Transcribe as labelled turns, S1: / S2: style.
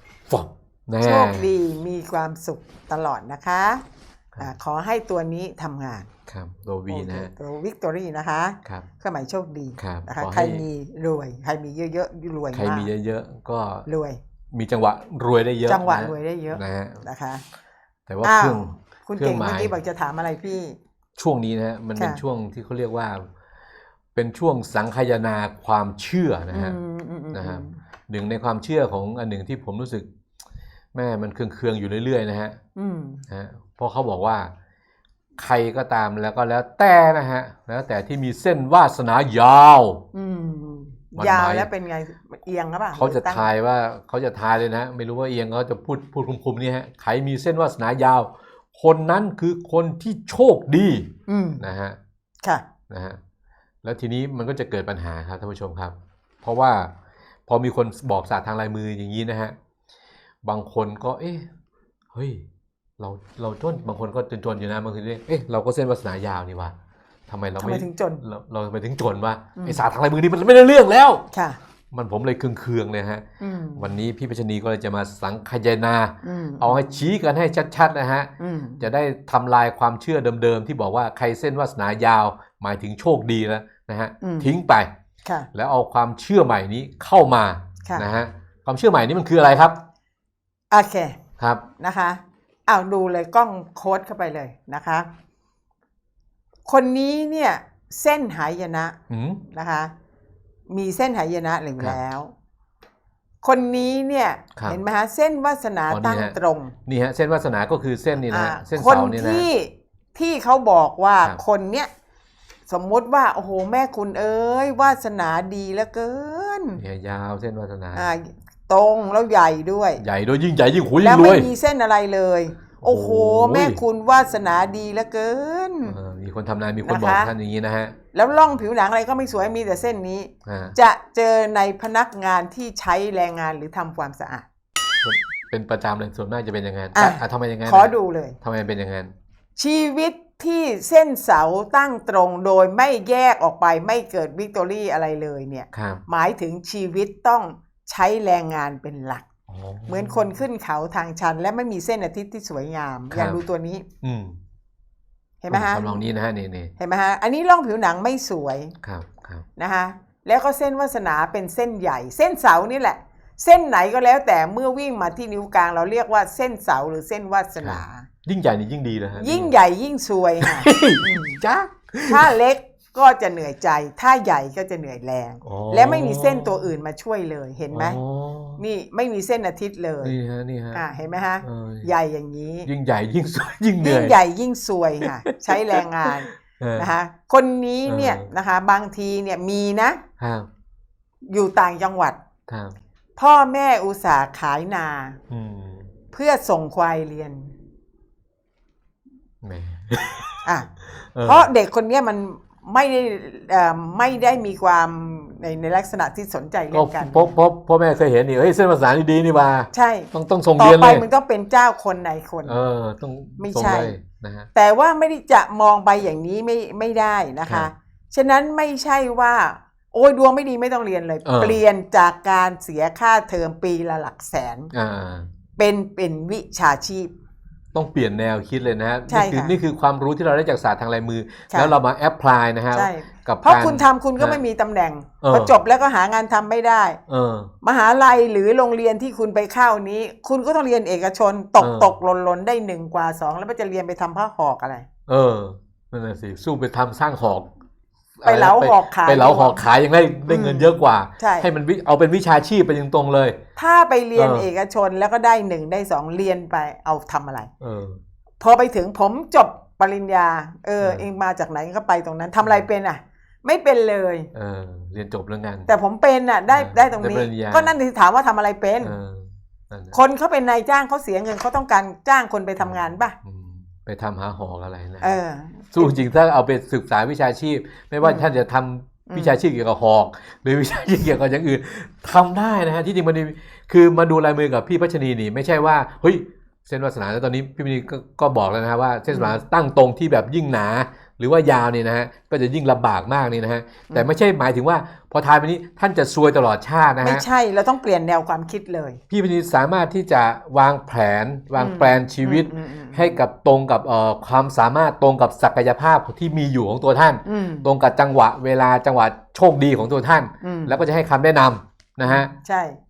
S1: ฟับแน่
S2: โชคดีมีความสุขตลอดนะคะอ่าขอให้ตัวนี้ทำงาน
S1: ครับตัววีนะฮะ
S2: ตัววิกตอรี่นะคะ
S1: ครับ
S2: เครื่องหมายโชคดี
S1: ครับ
S2: นะคะ
S1: ขอให้
S2: ใครมีรวย ใครมีเยอะๆรวย
S1: ใคร
S2: มาก
S1: มีเยอะๆก็
S2: รวย
S1: มีจังหวะรวยได้เยอะ
S2: จังหวะ
S1: น
S2: รวยได้เยอะ
S1: นะฮะ
S2: นะคะ
S1: แต่ว่า
S2: อ้า
S1: เครื่
S2: ว
S1: อง
S2: คุณ
S1: เครื่
S2: เก่
S1: องงหมาย
S2: เมื่อกี้บอกจะถามอะไรพี่
S1: ช่วงนี้นะฮะมันเป็น
S2: ค่ะ
S1: ช่วงที่เขาเรียกว่า เป็นช่วงสังคายนาความเชื่อนะฮะ
S2: อืมอืมอืม
S1: นะครับ หนึ่งในความเชื่อของอันหนึ่งที่ผมรู้สึก แม่มันเคืองๆอยู่เรื่อยๆนะฮะ
S2: อืม
S1: นะฮะเพราะเขาบอกว่า ใครก็ตามแล้วก็แล้วแต่นะฮะ แล้วแต่ที่มีเส้นวาสนายาว
S2: อืม
S1: มัน
S2: ยาว
S1: หมาย
S2: แล้วเป็นไงเอียงหรือเปล่า
S1: เขาจะ
S2: หรือตั้ง
S1: ทายว่าเขาจะทายเลยนะ ไม่รู้ว่าเอียงเขาจะพูดพูดคุมๆนี่ฮะใครมีเส้นวาสนายาว คนนั้นคือคนที่โชคดี
S2: อืม
S1: นะฮะ
S2: ค่ะ
S1: นะฮะแล้วทีนี้มันก็จะเกิดปัญหาครับท่านผู้ชมครับ เพราะว่า พอมีคนบอกศาสตร์ทางลายมืออย่างนี้นะฮะ บางคนก็ เอ๊ะ เฮ้ย เราเราจน บางคนก็จนๆอยู่นะบางคนเอ๊ะเอ๊ะ เราก็เส้นวาสนายาวนี่วะทำไมเรา
S2: ทำไม
S1: ไม่
S2: ถึงจน
S1: เราเราไปถึงจนวะ
S2: อืม
S1: ไอศาสตร์ทางลายมือนี่มันไม่ได้เรื่องแล้ว
S2: ค่ะ
S1: มันผมเลยเคืองๆเลยฮะ
S2: อืม
S1: วันนี้พี่พัชนีก็เลยจะมาสังคายนา
S2: อืม
S1: เอาให้ชี้กันให้ชัดๆนะฮะ
S2: อืม
S1: จะได้ทำลายความเชื่อเดิมๆที่บอกว่าใครเส้นวาสนายาว หมายถึงโชคดีแล้วนะฮะ
S2: อืม
S1: ทิ้งไป
S2: ค่ะ
S1: แล้วเอาความเชื่อใหม่นี้เข้ามา
S2: ค่ะ
S1: นะฮะความเชื่อใหม่นี้มันคืออะไรครับ
S2: โอเค
S1: ครับ
S2: นะคะอ้าวดูเลยกล้องโค้ดเข้าไปเลยนะคะ คนนี้เนี่ยเส้นหายนะ
S1: อืม
S2: นะคะ มีเส้นหายนะหรือ
S1: ครับ
S2: แล้ว คนนี้เนี่ย
S1: ครับ
S2: เห็นไหมฮะเส้นวาสนา
S1: อ๋อนี่
S2: ตั้ง
S1: ฮะ
S2: ตรง
S1: นี่ฮะเส้นวาสนาก็คือเส้นนี่นะฮะ
S2: อ่า
S1: เส้น
S2: คน
S1: เสานี่นะ
S2: ที่ที่เขาบอกว่า
S1: ครับ
S2: คนเนี้ย สมมุติว่าโอ้โหแม่คุณเอ้ยวาสนาดีเหลือเกิน
S1: เนี่ยยาวเส้นวาสนา
S2: อ่าตรงแล้วใหญ่ด้วย
S1: ใหญ่ด้วยยิ่งใหญ่ยิ่งหูยิ่
S2: แล้ว
S1: งร
S2: ไม่
S1: วย
S2: มีเส้นอะไรเลย โอ้โห
S1: โอ้ย
S2: แม่คุณวาสนาดีเหลือเกิน
S1: เออมีคนทำนายมีคนบอก
S2: นะคะ
S1: ท่านอย่างนี้นะฮะ
S2: แล้วร่องผิวหนังอะไรก็ไม่สวยมีแต่เส้นนี้
S1: อ่า
S2: จะเจอในพนักงานที่ใช้แรงงานหรือทำความสะอาด
S1: เป็นประจำเลยส่วนมากจะเป็นอย่างนั้น
S2: อะ
S1: อะทำไมอย่างนั้น
S2: ขอดูเลย
S1: ทำไมเป็นอย่างนั้น
S2: ชีวิต ที่เส้นเสาตั้งตรงโดยไม่แยกออกไปไม่เกิดวิกตอรี่อะไรเลยเนี่ย
S1: ครับ
S2: หมายถึงชีวิตต้องใช้แรงงานเป็นหลัก
S1: อ๋อ
S2: เหมือนคนขึ้นเขาทางชัน และไม่มีเส้นอาทิตย์ที่สวยงาม
S1: ครับ
S2: อย่างดูตัวนี้
S1: อืม
S2: เห็นไหมฮะ
S1: ทำลองนี้นะฮะนี่นี่
S2: เห็นไหมฮะอันนี้ร่องผิวหนังไม่สวย
S1: ครับครับ
S2: นะคะแล้วก็เส้นวาสนาเป็นเส้นใหญ่ เส้นเสานี่แหละ เส้นไหนก็แล้วแต่เมื่อวิ่งมาที่นิ้วกลางเราเรียกว่าเส้นเสาหรือเส้นวาสนา
S1: ยิ่งใหญ่นี่ยิ่งดีนะฮะ
S2: ยิ่งใหญ่ยิ่งซวยค่ะ
S1: จ้า
S2: ถ้าเล็กก็จะเหนื่อยใจ ถ้าใหญ่ก็จะเหนื่อยแรง
S1: อ๋อ
S2: และไม่มีเส้นตัวอื่นมาช่วยเลยเห็นไหม
S1: อ๋อ
S2: นี่ไม่มีเส้นอาทิตย์เลย
S1: นี่ฮะนี่ฮะ
S2: อ่าเห็นไหมฮะ
S1: เออ
S2: ใหญ่อย่างนี้
S1: ยิ่งใหญ่ยิ่งสวยยิ่งเหนื่
S2: ยิ่
S1: องย
S2: ใหญ่ยิ่งซวยค่ะใช้แรงงาน
S1: เออ
S2: นะคะคนนี้เนี่ย
S1: เออ
S2: นะคะบางทีเนี่ยมีนะ
S1: ครับ
S2: อยู่ต่างจังหวัด
S1: ครับ
S2: พ่อแม่อุตส่าห์ขายนา
S1: อืม
S2: เพื่อส่งควายเรียน
S1: แหม
S2: อะ
S1: ออ
S2: เพราะเด็กคนเนี้ยมันไม่ได้เอ่อไม่ได้มีความในในลักษณะที่สนใจ
S1: ก็
S2: เรื่องการ
S1: พบพบพ่อแม่เคยเห็นนี่เฮ้ยเส้นภาษานี่ดีนี่ว่า
S2: ใช่
S1: ต้องต้องส่ง
S2: ต่อ
S1: เรียน
S2: ไป
S1: เลย
S2: มันก็เป็นเจ้าคนในคน
S1: เออ ต้อง
S2: ไม่
S1: ส่ง
S2: ใช่
S1: เลยนะฮะ
S2: แต่ว่าไม่ได้จะมองไปอย่างนี้ไม่ไม่ได้นะ
S1: ครั
S2: คะ
S1: บ
S2: ฉะนั้นไม่ใช่ว่า โอ้ยดวงไม่ดีไม่ต้องเรียนเลย
S1: เออ
S2: เปลี่ยนจากการเสียค่าเทอมปีละหลักแสน
S1: อ่า
S2: เป็นเป็นวิชาชีพ
S1: ต้องเปลี่ยนแนวคิดเลยนะฮะ
S2: ใช่
S1: นี่คือ
S2: ค่ะ
S1: นี่คือความรู้ที่เราได้จากศาสตร์ทางลายมือ
S2: ค่ะ
S1: แล้วเรามาแอพพลายนะฮะ
S2: ใช่
S1: กับ
S2: เพราะ
S1: การ
S2: คุณทำคุณก็
S1: นะ
S2: ไม่มีตำแหน่ง
S1: เออ
S2: พอจบแล้วก็หางานทำไม่ได้
S1: เออ
S2: มหาลัยหรือโรงเรียนที่คุณไปเข้านี้ คุณก็ต้องเรียนเอกชนตก
S1: เออ
S2: ตกหล่นหล่นได้หนึ่งกว่าสองแล้วมันจะเรียนไปทำผ้าหอกอะไร
S1: เออนั่นน่ะสิสู้ไปทำสร้างหอก
S2: ไปเหลาหอกขาย
S1: ไปเหลาหอกขายยังได้ได้เงิน
S2: อืม
S1: เยอะกว่า
S2: ใช่
S1: ให้มันวิเอาเป็นวิชาชีพไปตรงๆเลย
S2: ถ้าไปเรียน
S1: เออ
S2: เอกชนแล้วก็ได้หนึ่งได้สองเรียนไปเอาทำอะไร
S1: เออ
S2: พอไปถึงผมจบปริญญาเออ
S1: เออ
S2: เองมาจากไหนก็ไปตรงนั้นทำอะไรเป็นอะ ไม่เป็นเลย
S1: เออเรียนจบแล้วงาน
S2: แต่ผมเป็นอะ ได้
S1: เออ
S2: ได้ตรงนี้
S1: ได้ปริญญา
S2: ก็นั่นคือถามว่าทำอะไรเป็น
S1: เออนั่นน่ะ
S2: คนเขาเป็นนายจ้างเขาเสียเงินเขาต้องการจ้างคนไปทำงานป่ะ
S1: อืมไปทำหาหอกอะไรนะ
S2: เออ
S1: สู้จริงถ้าเอาไปศึกษาวิชาชีพ ไม่ว่า
S2: อืม
S1: ท่านจะทำ
S2: อืม
S1: วิชาชีพเกี่ยวกับหอกหรือวิชาชีพเกี่ยวกับอย่างอื่นทำได้นะฮะที่จริงมันมีคือมาดูลายมือกับพี่พัชนีนี่ไม่ใช่ว่าเฮ้ยเส้นวาสนาแล้วตอนนี้พี่พัชนีก็ก็บอกแล้วนะฮะว่าเส้นวาสนาตั้งตรงที่แบบยิ่งหนา หรือว่ายาวเนี่ยนะฮะก็จะยิ่งลำบากมากนี่นะฮะแต่ไม่ใช่หมายถึงว่าพอทานไปนี้ท่านจะซวยตลอดชาตินะ
S2: ไม่
S1: ฮะ
S2: ใช่เราต้องเปลี่ยนแนวความคิดเลย
S1: พี่พินิจสามารถที่จะวางแผน วางแปลนชีวิต
S2: อืมอืมอืม
S1: ให้กับตรงกับเอ่อความสามารถตรงกับศักยภาพที่มีอยู่ของตัวท่าน
S2: อืม
S1: ตรงกับจังหวะเวลาจังหวะโชคดีของตัวท่าน
S2: อืม
S1: แล้วก็จะให้คำแนะนำนะฮะ
S2: ใช่